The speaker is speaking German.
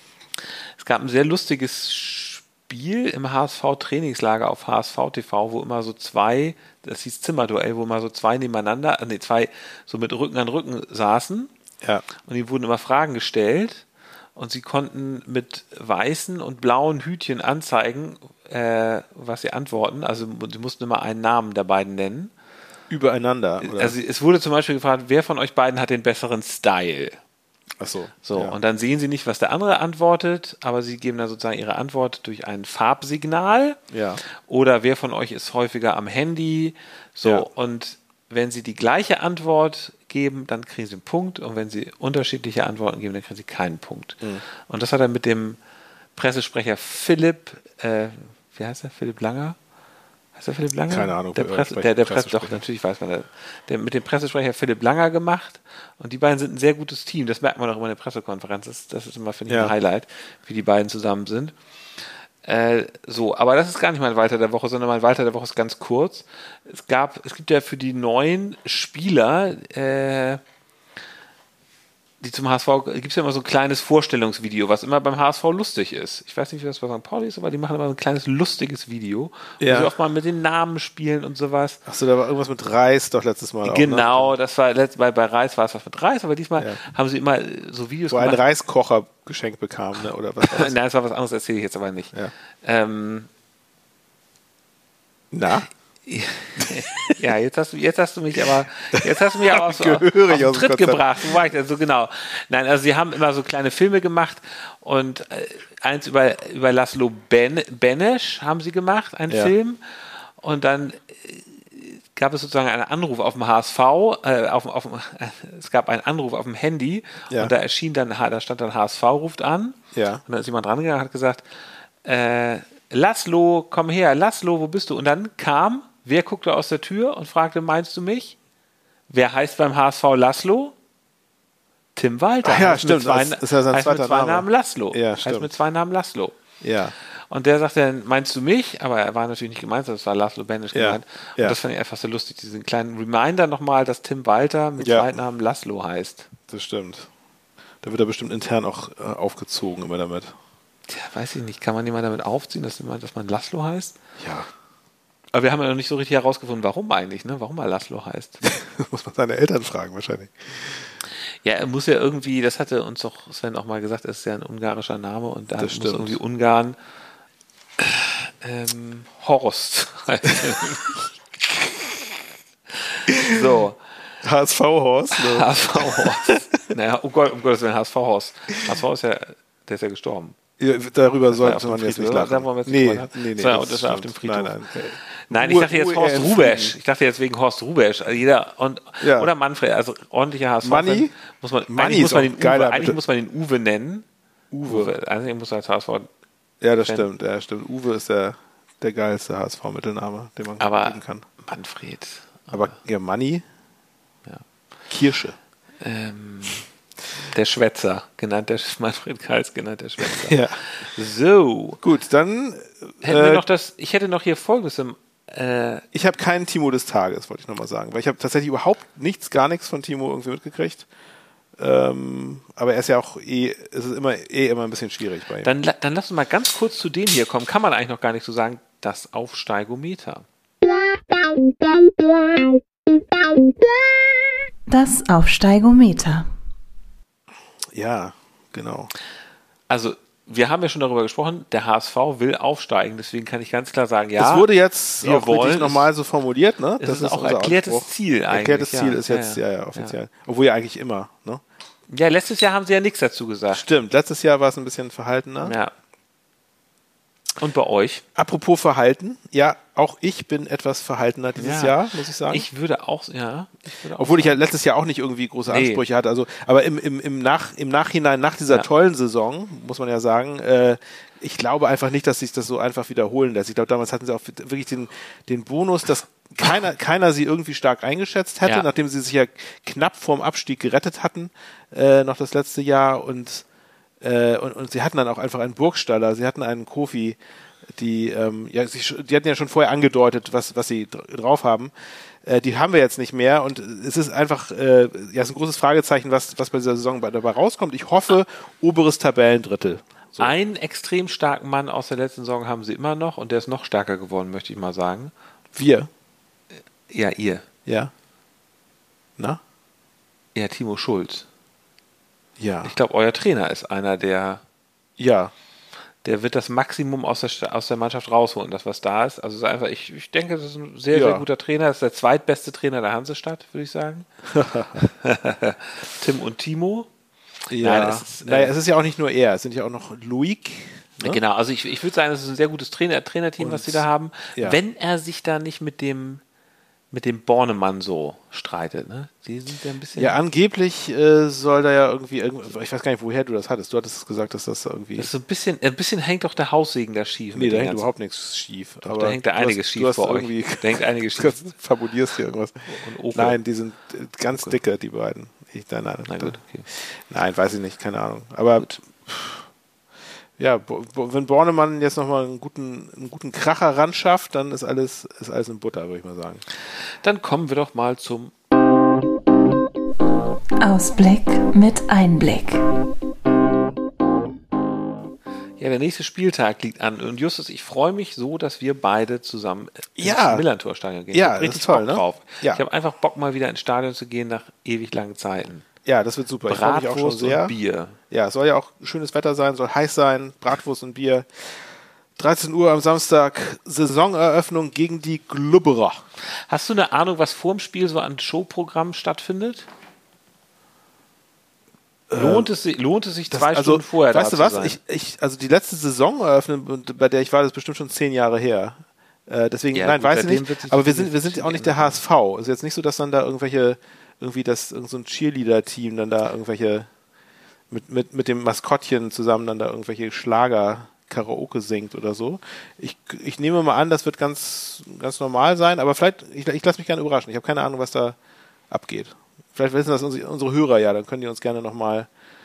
es gab ein sehr lustiges Spiel im HSV-Trainingslager auf HSV TV, wo immer so zwei, das hieß Zimmerduell, wo immer so zwei nebeneinander, äh, nee, zwei so mit Rücken an Rücken saßen ja. und ihnen wurden immer Fragen gestellt und sie konnten mit weißen und blauen Hütchen anzeigen, äh, was sie antworten. Also sie mussten immer einen Namen der beiden nennen. Übereinander. Oder? Also es wurde zum Beispiel gefragt, wer von euch beiden hat den besseren Style? Ach so. So, ja. und dann sehen sie nicht, was der andere antwortet, aber sie geben dann sozusagen ihre Antwort durch ein Farbsignal. Ja. Oder wer von euch ist häufiger am Handy? So, Ja. und wenn sie die gleiche Antwort geben, dann kriegen sie einen Punkt. Und wenn sie unterschiedliche Antworten geben, dann kriegen sie keinen Punkt. Mhm. Und das hat er mit dem Pressesprecher Philipp, äh, wie heißt er? Philipp Langer? Heißt er Philipp Langer? Keine Ahnung, Der, äh, Presse, der, der Presse, doch, natürlich weiß man das. Der mit dem Pressesprecher Philipp Langer gemacht. Und die beiden sind ein sehr gutes Team. Das merkt man auch immer in der Pressekonferenz. Das, das ist immer, finde ich, Ja. ein Highlight, wie die beiden zusammen sind. Äh, so, aber das ist gar nicht mein Walter der Woche, sondern mein Walter der Woche ist ganz kurz. Es gab, es gibt ja für die neuen Spieler, äh, die zum HSV, gibt es ja immer so ein kleines Vorstellungsvideo, was immer beim HSV lustig ist. Ich weiß nicht, wie das bei St. Pauli ist, aber die machen immer so ein kleines lustiges Video, wo Ja. sie auch mal mit den Namen spielen und sowas. Achso, da war irgendwas mit Reis doch letztes Mal. Auch, Genau, das war letzt, bei, bei Reis war es was mit Reis, aber diesmal Ja. haben sie immer so Videos Ne? Wo ein gemacht. Reiskocher geschenkt bekam, ne? oder was das? Nein, es war was anderes, erzähle ich jetzt aber nicht. Ja. Ähm, Na? Ja, jetzt hast du, jetzt hast du mich aber, jetzt hast du mich aber auf, auf, auf den Tritt gebracht. Wo war ich denn? So genau. Nein, also sie haben immer so kleine Filme gemacht und äh, eins über, über Laszlo ben, Benesch haben sie gemacht, einen Ja. Film. Und dann äh, gab es sozusagen einen Anruf auf dem HSV, äh, auf, auf, es gab einen Anruf auf dem Handy Ja. und da erschien dann, da stand dann HSV ruft an. Ja. Und dann ist jemand rangegangen und hat gesagt, äh, Laszlo, komm her, Laszlo, wo bist du? Und dann kam, wer guckte aus der Tür und fragte, meinst du mich? Wer heißt beim HSV Laszlo? Tim Walter. Ach ja, Heißt mit stimmt, Zwei, das ist ja sein heißt mit zweiter zwei Name. Namen Laszlo. Ja, heißt stimmt. mit zwei Namen Laszlo. Ja. Und der sagte, meinst du mich? Aber er war natürlich nicht gemeint, das war Laszlo Benisch Ja, gemeint. Und ja. das fand ich einfach so lustig, diesen kleinen Reminder nochmal, dass Tim Walter mit Ja. Zweitnamen Laszlo heißt. Das stimmt. Da wird er bestimmt intern auch äh, aufgezogen immer damit. Tja, weiß ich nicht, kann man jemand damit aufziehen, dass, dass man Laszlo heißt? Ja. Aber wir haben ja noch nicht so richtig herausgefunden, warum eigentlich, ne? Warum er Laszlo heißt. Muss man seine Eltern fragen wahrscheinlich. ja, er muss ja irgendwie, das hatte uns doch Sven auch mal gesagt, er ist ja ein ungarischer Name und da muss irgendwie Ungarn ähm, Horst heißt. so, HSV Horst. Ne? HSV Horst. naja, um, Gott, um Gottes Willen, HSV Horst. HSV ist ja, der ist ja gestorben. Ja, darüber ja sollte man jetzt nicht lachen. Wir jetzt nee, drüber nee, nee. Das war ja- auf dem Friedhof. Nein, nein. Nein, ich dachte jetzt Horst Rubesch. Ich dachte jetzt wegen Horst Rubesch. Also jeder und, Ja. oder Manfred, also ordentlicher HSV. Manni? Muss man, eigentlich muss ist man den geiler Uwe, eigentlich muss man den Uwe nennen. Uwe. Eigentlich muss er als HSV. Ja, das Fan. stimmt. Ja, stimmt. Uwe ist der, der geilste HSV-Mittelname, den man Aber geben kann. Manfred. Aber ja, Manni, Kirsche. Ähm, der Schwätzer, genannt der Manfred Kals, genannt der Schwätzer. Ja. So. Gut, dann. Hätten wir Äh, noch das, ich hätte noch hier folgendes im, äh, ich habe keinen Timo des Tages, wollte ich nochmal sagen, weil ich habe tatsächlich überhaupt nichts, gar nichts von Timo irgendwie mitgekriegt. Ähm, aber er ist ja auch eh, es ist immer eh immer ein bisschen schwierig bei ihm. dann, dann lass uns mal ganz kurz zu dem hier kommen. Kann man eigentlich noch gar nicht so sagen, das Aufsteigometer. Das Aufsteigometer. Ja, genau. Also, wir haben ja schon darüber gesprochen, der HSV will aufsteigen, deswegen kann ich ganz klar sagen, ja. es wurde jetzt wir auch wollen nochmal so formuliert, ne? Es ist auch unser erklärtes Anspruch. Ziel eigentlich, Erklärtes ja. Ziel ist Ja, jetzt, ja. ja, ja, offiziell. Obwohl ja eigentlich immer, ne? ja, letztes Jahr haben sie ja nichts dazu gesagt. Stimmt, letztes Jahr war es ein bisschen verhaltener. Ja. Und bei euch? Apropos Verhalten, ja, auch ich bin etwas verhaltener dieses Ja. Jahr, muss ich sagen. Ich würde auch, ja. Ich würde auch Obwohl ich ja letztes Jahr auch nicht irgendwie große Nee. Ansprüche hatte. Also, aber im, im, im, Nach, im Nachhinein, nach dieser Ja. tollen Saison, muss man ja sagen, äh, ich glaube einfach nicht, dass sich das so einfach wiederholen lässt. Ich glaube, damals hatten sie auch wirklich den, den Bonus, dass keiner, keiner sie irgendwie stark eingeschätzt hätte, Ja. nachdem sie sich ja knapp vorm Abstieg gerettet hatten, äh, noch das letzte Jahr und, äh, und, und sie hatten dann auch einfach einen Burgstaller, sie hatten einen Kofi, die, ähm, ja, sich, die hatten ja schon vorher angedeutet, was, was sie dr- drauf haben. Äh, die haben wir jetzt nicht mehr und es ist einfach, äh, ja, es ist ein großes Fragezeichen, was, was bei dieser Saison bei- dabei rauskommt. Ich hoffe, oberes Tabellendrittel. So. Einen extrem starken Mann aus der letzten Saison haben sie immer noch und der ist noch stärker geworden, möchte ich mal sagen. Wir, Ja, ihr. ja. Na? Ja, Timo Schulz. Ja. Ich glaube, euer Trainer ist einer, der, Ja. Der wird das Maximum aus der, aus der Mannschaft rausholen, das was da ist. Also ist einfach, ich, ich denke, das ist ein sehr, Ja. sehr guter Trainer. Das ist der zweitbeste Trainer der Hansestadt, würde ich sagen. Tim und Timo. Ja. Nein, es ist, naja, äh, es ist ja auch nicht nur er, es sind ja auch noch Luik. Ne? Genau, also ich, ich würde sagen, das ist ein sehr gutes Trainer, Trainerteam, was Und- sie da haben. ja. Wenn er sich da nicht mit dem mit dem Bornemann so streitet, ne? Die sind ja ein bisschen. Ja, angeblich äh, soll da ja irgendwie, irgend- ich weiß gar nicht, woher du das hattest. Du hattest gesagt, dass das irgendwie. das ist ein bisschen, ein bisschen hängt doch der Haussegen da schief. nee, da hängt ganzen- überhaupt nichts schief. Doch, da hängt da du einiges hast, schief du vor euch. Da hängt einiges Du schief. fabulierst hier irgendwas. Nein, die sind ganz dicke, die beiden. Ich, nein, nein, Na gut, okay. nein, weiß ich nicht, keine Ahnung. Aber pff, ja, Bo- Bo- wenn Bornemann jetzt nochmal einen guten, einen guten Kracher ran schafft, dann ist alles, ist alles in Butter, würde ich mal sagen. Dann kommen wir doch mal zum Ausblick mit Einblick. Ja, der nächste Spieltag liegt an. Und Justus, ich freue mich so, dass wir beide zusammen ins Ja. Millantor-Stadion gehen. Ja, ich richtig ist toll, Bock ne? drauf. Ja. Ich habe einfach Bock, mal wieder ins Stadion zu gehen nach ewig langen Zeiten. Ja, das wird super. Ich freue mich auch schon Bratwurst sehr. und Bier. Ja, es soll ja auch schönes Wetter sein, soll heiß sein, Bratwurst und Bier. 13 Uhr am Samstag, Saisoneröffnung gegen die Glubberer. Hast du eine Ahnung, was vorm Spiel so an Showprogrammen stattfindet? Lohnt, es, sich- lohnt es sich Das- zwei also, Stunden vorher weißt da du was? Ich, ich, also die letzte Saisoneröffnung, bei der ich war, das ist bestimmt schon zehn Jahre her. Äh, deswegen, Ja, nein, gut, weiß ich nicht. Aber das wir sind, wir sind auch nicht der HSV. Es ist jetzt nicht so, dass dann da irgendwelche, irgendwie das, irgend so ein Cheerleader-Team dann da irgendwelche mit, mit, mit dem Maskottchen zusammen dann da irgendwelche Schlager Karaoke singt oder so. Ich, ich nehme mal an, das wird ganz, ganz normal sein, aber vielleicht, ich, ich lasse mich gerne überraschen. Ich habe keine Ahnung, was da abgeht. Vielleicht wissen das unsere, unsere Hörer ja, dann können die uns gerne nochmal